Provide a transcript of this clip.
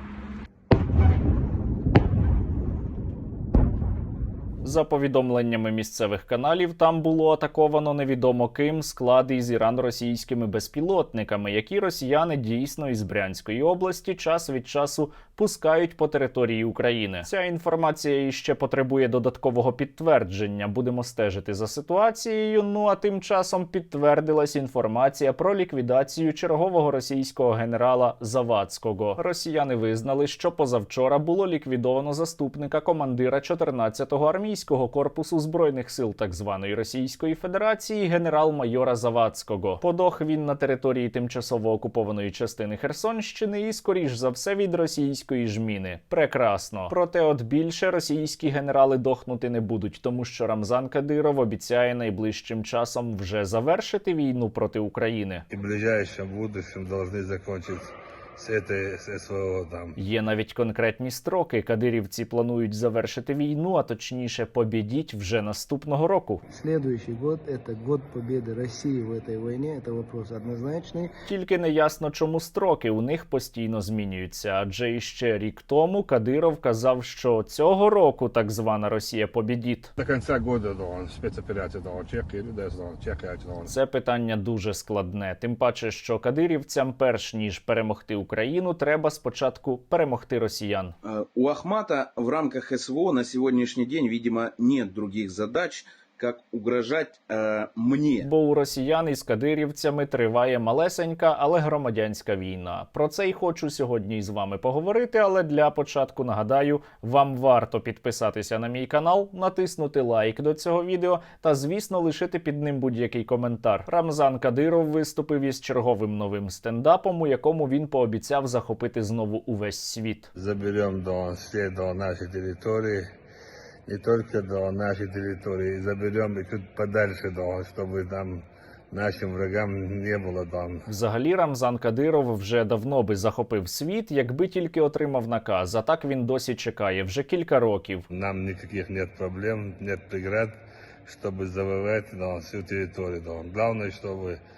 За повідомленнями місцевих каналів, там було атаковано невідомо ким склади із ірано-російськими безпілотниками, які росіяни дійсно із Брянської області час від часу пускають по території України. Ця інформація іще потребує додаткового підтвердження. Будемо стежити за ситуацією. Ну а тим часом підтвердилась інформація про ліквідацію чергового російського генерала Завадського. Росіяни визнали, що позавчора було ліквідовано заступника командира 14-го армійського корпусу збройних сил так званої Російської Федерації генерал-майора Завадського. Подох він на території тимчасово окупованої частини Херсонщини і, скоріш за все, від російської жміни. Прекрасно. Проте, от більше російські генерали дохнути не будуть, тому що Рамзан Кадиров обіцяє найближчим часом вже завершити війну проти України. и в ближайшем будущем должны свого там. Є навіть конкретні строки. Кадирівці планують завершити війну, а точніше побідіть вже наступного року. Слідуючий год це год побіди Росії в цій війні. Це вопрос однозначний. Тільки не ясно, чому строки у них постійно змінюються. Адже іще рік тому Кадиров казав, що цього року так звана Росія побідіть До кінця року спецоперація чеки чеки. Це питання дуже складне. Тим паче, що кадирівцям, перш ніж перемогти Україну, треба спочатку перемогти росіян. Э, У Ахмата в рамках СВО на сьогоднішній день, видимо, нет других задач, как угрожать э, мне. Бо у росіян із кадирівцями триває малесенька, але громадянська війна. Про це й хочу сьогодні із вами поговорити. Але для початку нагадаю, вам варто підписатися на мій канал, натиснути лайк до цього відео та, звісно, лишити під ним будь-який коментар. Рамзан Кадиров виступив із черговим новим стендапом, у якому він пообіцяв захопити знову увесь світ. Заберем до все до нашей территории, не только до нашей территории, заберем и чуть подальше, до, чтобы там Нашим врагам не було дано. Взагалі Рамзан Кадиров вже давно би захопив світ, якби тільки отримав наказ. А так він досі чекає вже кілька років. Нам ніяких немає проблем, немає преград, щоб завивати на всю територію. Головне, щоб